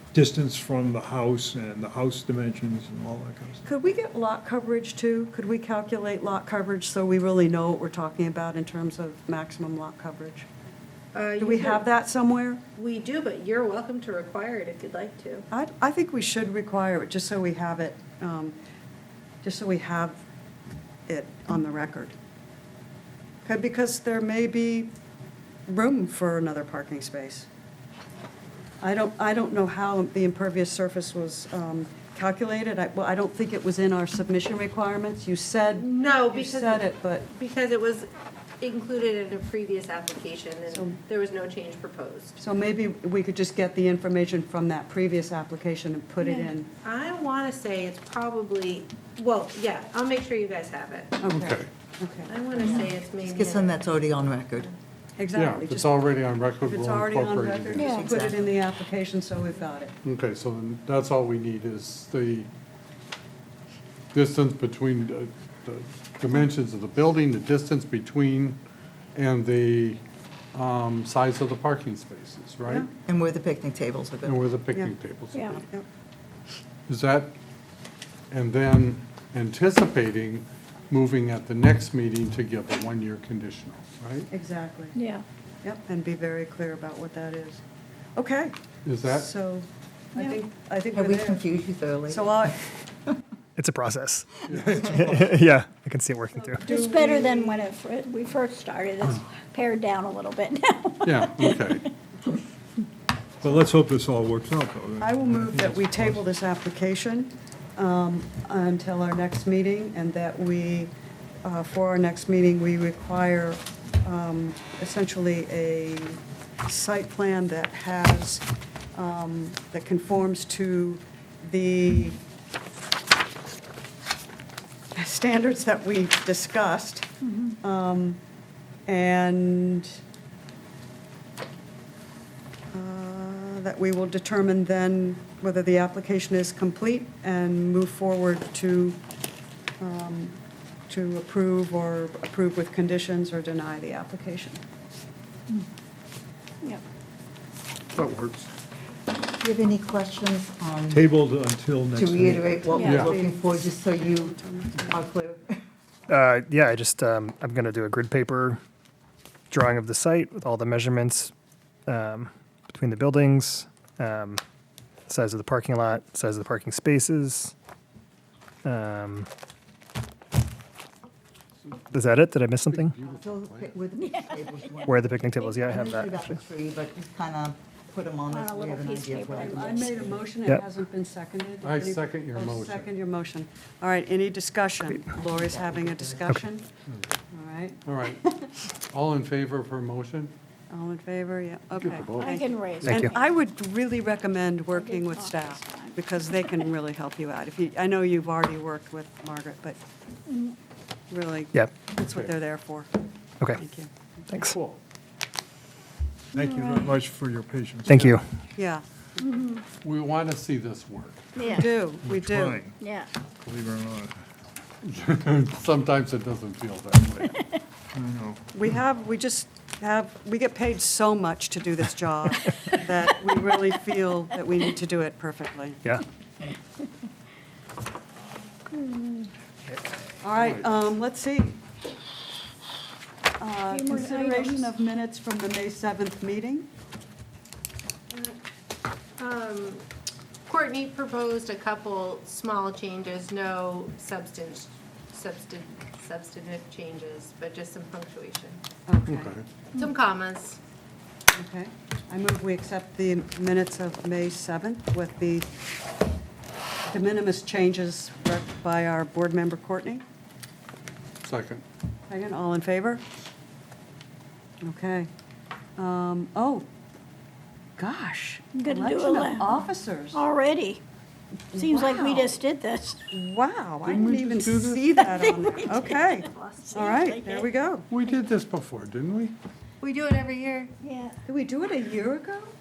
Distance from the house and the house dimensions and all that kind of stuff. Could we get lot coverage too? Could we calculate lot coverage so we really know what we're talking about in terms of maximum lot coverage? Do we have that somewhere? We do, but you're welcome to require it if you'd like to. I, I think we should require it, just so we have it, um, just so we have it on the record. 'Kay, Because there may be room for another parking space. I don't, I don't know how the impervious surface was um, calculated. I, well, I don't think it was in our submission requirements. You said, No, you because. said it, but, Because it was included in a previous application So- and there was no change proposed. so maybe we could just get the information from that previous application and put it in. I want to say it's probably, well, yeah, I'll make sure you guys have it. Okay. I want to say it's maybe. Let's get something that's already on record. Yeah, Exactly. if it's Just already on record, If we'll it's already on incorporate record, it. just Yeah. put it in the application, so we've got it. Okay, so then that's all we need is the distance between, the- the dimensions of the building, the distance between, and the um, size of the parking spaces, right? And where the picnic tables are And going. where the picnic tables Yeah. are. Yep. Is that, and then anticipating moving at the next meeting to give a one-year conditional, right? Exactly. Yeah. Yep, and be very clear about what that is. Okay. Is that- So, I Yeah. think, I think Have we're we there. confused you thoroughly? So I, It's a process. yeah, I can see it working through. It's better than when it, fir- we first started. It's Uh-huh. pared down a little bit Yeah, now. okay. But let's hope this all works out, though. I will move that we table this application um, until our next meeting, and that we, uh, for our next meeting, we require um, essentially a site plan that has, um, that conforms to the standards that we discussed. Um, And uh, that we will determine then whether the application is complete and move forward to, um, to approve or approve with conditions or deny the application. Yep. That works. Do you have any questions on, to Tabled until next. meeting. reiterate what Yeah. we're looking for, just so you are clear? Uh, yeah, I just um, I'm gonna do a grid paper drawing of the site with all the measurements um, between the buildings, um, size of the parking lot, size of the parking spaces. Um, is that it? Did I miss something? So with the picnic tables, you want- Where are the picnic tables? Yeah, I have I'm not that. sure actually. about the tree, but just kind of put them on On this, a we little have an piece of idea of paper what it and I is. made a motion, it Yep. hasn't been seconded. I second your I'll motion. Second your motion. All right, any discussion? Lori's having a discussion. All right, All right. All in favor of her motion? all in favor, yeah, okay. vote. I can raise. Thank And you. I would really recommend working with talk this staff, time. because they can really help you out. If you, I know you've already worked with Margaret, but really, Yep. that's what they're there for. Okay. Thank you. Thanks. Cool. Thank you very much for your patience. Thank you. Yeah, We want to see this work. we Yeah, do, we do. Fine, yeah. Believe it or not, Sometimes it doesn't feel that way. I know. We have, we just have, we get paid so much to do this job that we really feel that we need to do it perfectly. Yeah. All right, um, let's see. Uh, Few more Consideration items. of minutes from the May 7th meeting. Um, Courtney proposed a couple small changes, no substance, substan- substantive changes, but just some punctuation, Okay, Okay. some commas. okay. I move we accept the minutes of May 7th with the de minimis changes worked by our board member Courtney. Second. Second, all in favor? Okay. Um, Oh, gosh. I'm gonna do Election of ele- officers. Already. Seems like we Wow. just did this. Wow, I didn't even see that on there. Okay, all right, like there it. we go. We did this before, didn't we? We do it every year. Yeah. Did we do it a year ago?